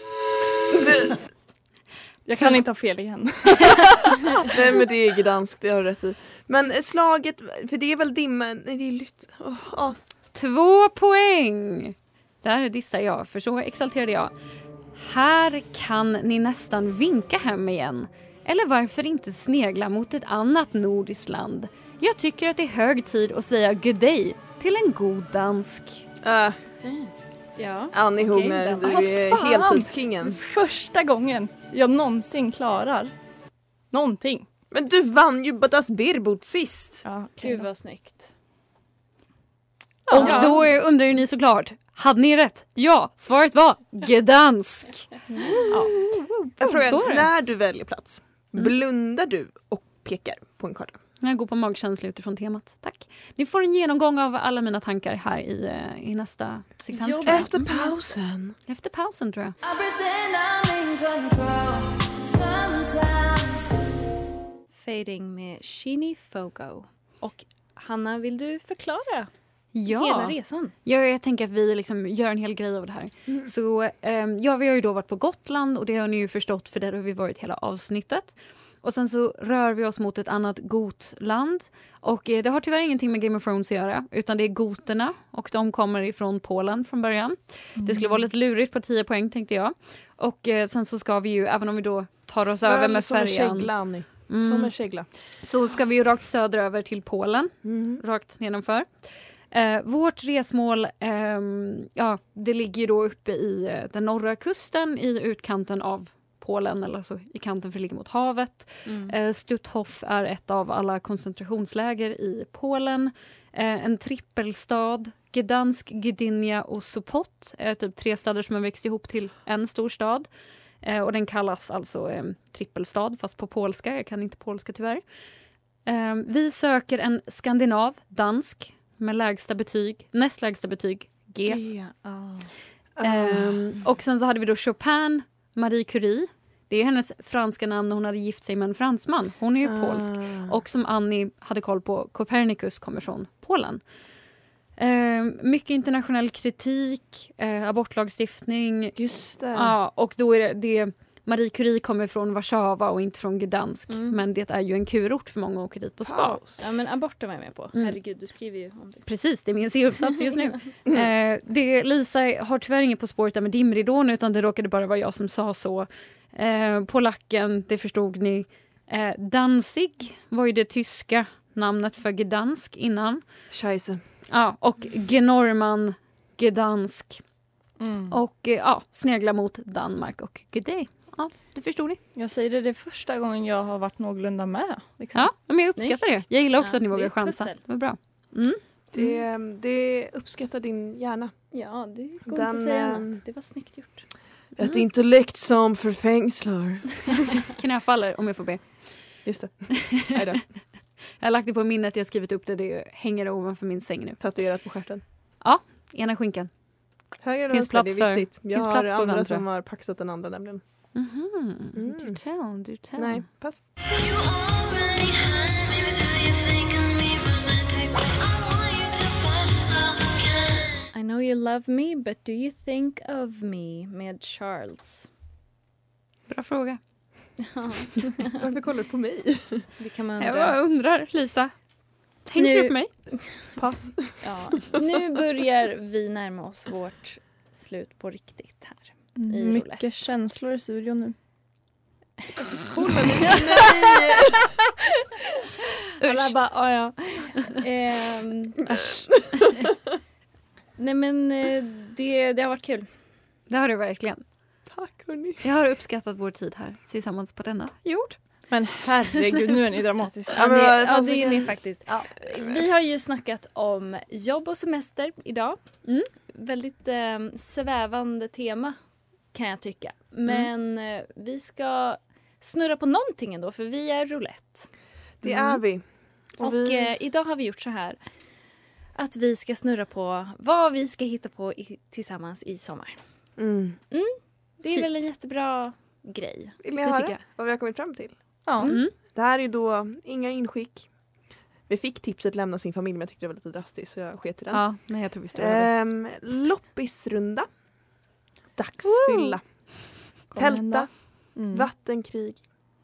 Jag kan inte ha fel igen. Nej men det är Gdansk, det har du rätt i. Men eh, slaget, för det är väl dimma, nej det är lytt. Åh, åh. Två poäng! Där dissar jag, för så exalterade jag. Här kan ni nästan vinka hem igen. Eller varför inte snegla mot ett annat nordiskt land? Jag tycker att det är hög tid att säga good day till en god dansk. Äh, Ja. Annie Okej, Horner, Dansk. du Alltså, är fan. heltidskingen. Första gången jag någonsin klarar någonting. Men du vann ju Das Birbot sist. Ja, okej Gud då. vad snyggt. Och då är- undrar ju ni såklart, hade ni rätt? Ja, svaret var Gdansk. Ja. Jag frågar, Så är det. när du väljer plats, blundar du och pekar på en karta? Jag går på magkänsla utifrån temat. Tack. Ni får en genomgång av alla mina tankar här i, eh, i nästa sekvens. tror jag. Efter pausen. Efter pausen tror jag. I pretend I'm in control sometimes. Fading med Shini Fogo. Och Hanna, vill du förklara Ja. hela resan? Jag, jag tänker att vi liksom gör en hel grej av det här. Mm. Så, ehm, ja, vi har ju då varit på Gotland och det har ni ju förstått för där har vi varit hela avsnittet. Och sen så rör vi oss mot ett annat gotland. Och eh, det har tyvärr ingenting med Game of Thrones att göra utan det är goterna och de kommer ifrån Polen från början. Det Mm. skulle vara lite lurigt på 10 poäng tänkte jag. Och eh, sen så ska vi ju, även om vi då tar oss över med som en färjan. kägla, Annie. Mm. Som en kägla. Så ska vi ju rakt söderöver till Polen, Mm. rakt nedanför. Eh, vårt resmål ehm, ja, det ligger ju då uppe i eh, den norra kusten i utkanten av Polen, eller alltså i kanten för det ligger mot havet. Eh, Stutthof är ett av alla koncentrationsläger i Polen. Eh, en trippelstad. Gdansk, Gdynia och Sopot är typ tre städer som har växt ihop till en stor stad. Eh, och den kallas alltså eh, trippelstad, fast på polska. Jag kan inte polska tyvärr. Eh, vi söker en skandinav, dansk, med lägsta betyg, näst lägsta betyg, G. Ah. Ehm, och sen så hade vi då Chopin, Marie Curie. Det är hennes franska namn och hon hade gift sig med en fransman. Hon är ju Ah. polsk. Och som Annie hade koll på, Copernicus kommer från Polen. Ehm, mycket internationell kritik, eh, abortlagstiftning. Just det. Ja, och då är det, det Marie Curie kommer från Warszawa och inte från Gdansk. Men det är ju en kurort för många åker dit på spa. Ja men aborten var jag med på. Mm. Herregud, du skriver ju om det. Precis, det är min C-uppsats just nu. eh, det, Lisa har tyvärr inget På spåret där med dimridån utan det råkade bara vara jag som sa så. Eh, polacken, det förstod ni. Eh, Danzig var ju det tyska namnet för Gdansk innan. Scheisse. Ja, och Gnorman, Gdansk. Och eh, ja, snegla mot Danmark och good day. Ja, det förstod ni. Jag säger det, det är första gången jag har varit någorlunda med. Liksom. Ja, men jag uppskattar det. Snyggt. Jag gillar också att Ja, ni det är vågar ett chansa. pussel. Det var bra. Det, Mm. det uppskattar din hjärna. Ja, det går Den, inte att säga ehm, annat. Det var snyggt gjort. Mm. Mm. Ett intellekt som förfängslar. Knäfaller om jag får be. Just det. Jag har lagt det på minnet, jag har skrivit upp det. Det hänger ovanför min säng nu. Tatuerat på stjärten. Ena skinkan. Höger och Finns vänster, det plats för- är viktigt. Jag finns har plats på andra den, tror som jag. har paxat den andra nämligen. Mhm. Mm. Du tell, du tell. Nej, pass. You already had me, so you think of me romantic. I want you to find love again. I know you love me but do you think of me med Charles. Bra fråga. Varför kollar du på mig? Det kan man Jag undra. bara undrar, Lisa. Tänker Nu- du på mig? Pass. Ja, nu börjar vi närma oss vårt slut på riktigt här. I Mm, Mycket roulette. känslor i studion nu. Alla bara, "Ah, ja. Ehm, Nej men eh, det, det har varit kul. Det har du verkligen. Tack hörni. Jag har uppskattat vår tid här tillsammans på denna jord. Men herregud, nu är ni dramatiska. Ja, men det, vad ja, fan det är ni faktiskt. Vi har ju snackat om jobb och semester idag. Mm. Väldigt eh, Mm. svävande tema kan jag tycka. Men eh, vi ska snurra på någonting ändå, för vi är roulette. Det Mm. är vi. Och, Och vi- eh, idag har vi gjort så här att vi ska snurra på vad vi ska hitta på i, tillsammans i sommar. Mm. Det är väl en jättebra grej. Vill ni det höra tycker jag. vad vi har kommit fram till? Ja. Mm. Det här är då inga inskick. Vi fick tipset lämna sin familj men jag tyckte det var lite drastiskt så jag sket i den. Ja, nej, jag tror vi står över. Ehm, loppisrunda. Dagsfylla. Kommer hända. Tälta. Mm. Vattenkrig.